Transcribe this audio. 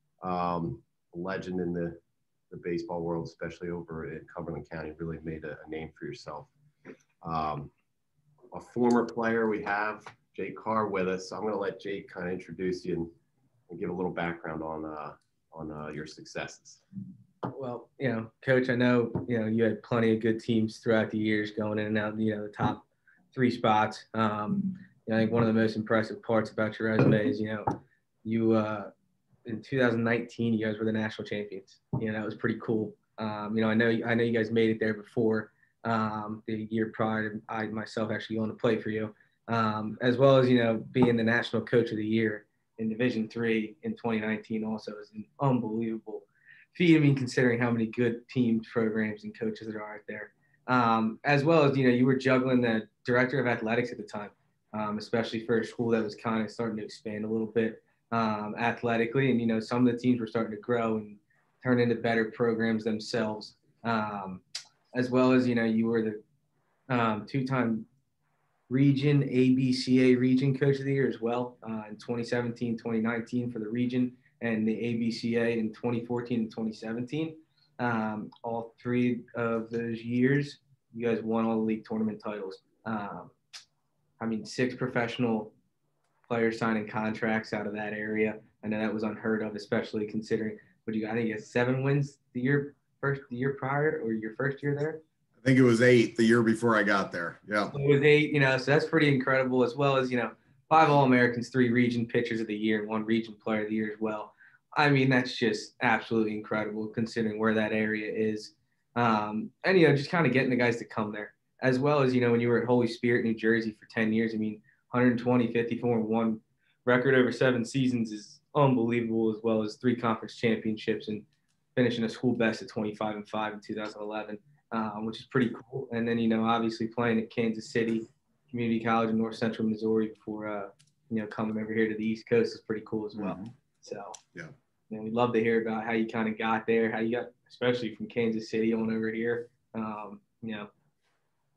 um, a legend in the the baseball world, especially over in Cumberland County. Really made a, a name for yourself. Um, a former player we have Jake Carr with us. So I'm going to let Jake kind of introduce you and, and give a little background on uh, on uh, your successes. Well, you know, coach, I know, you know, you had plenty of good teams throughout the years going in and out, you know, the top three spots. Um, you know, I think one of the most impressive parts about your resume is, you know, you, uh, in 2019, you guys were the national champions. You know, that was pretty cool. Um, you know, I know, I know you guys made it there before um, the year prior to I myself actually going to play for you, um, as well as, you know, being the national coach of the year in Division three in 2019 also is an unbelievable feat. I mean, considering how many good teams, programs, and coaches there are out there, um, as well as you know, you were juggling the director of athletics at the time, um, especially for a school that was kind of starting to expand a little bit um, athletically, and you know, some of the teams were starting to grow and turn into better programs themselves, um, as well as you know, you were the um, two-time region ABCA region coach of the year as well uh, in 2017 2019 for the region and the ABCA in 2014 and 2017. Um, all three of those years, you guys won all the league tournament titles. Um, I mean, six professional players signing contracts out of that area. I know that was unheard of, especially considering what you got. I think you had seven wins the year first, the year prior, or your first year there. I think it was eight the year before I got there. Yeah, it was eight. You know, so that's pretty incredible, as well as you know five All Americans, three region pitchers of the year, and one region player of the year as well. I mean, that's just absolutely incredible considering where that area is. Um, and, you know, just kind of getting the guys to come there, as well as, you know, when you were at Holy Spirit, New Jersey for 10 years, I mean, 120, 54, and one record over seven seasons is unbelievable, as well as three conference championships and finishing a school best at 25 and 5 in 2011, um, which is pretty cool. And then, you know, obviously playing at Kansas City Community College in North Central Missouri before, uh, you know, coming over here to the East Coast is pretty cool as well. Mm-hmm. So, yeah. And we'd love to hear about how you kind of got there, how you got, especially from Kansas City on over here. Um, you know.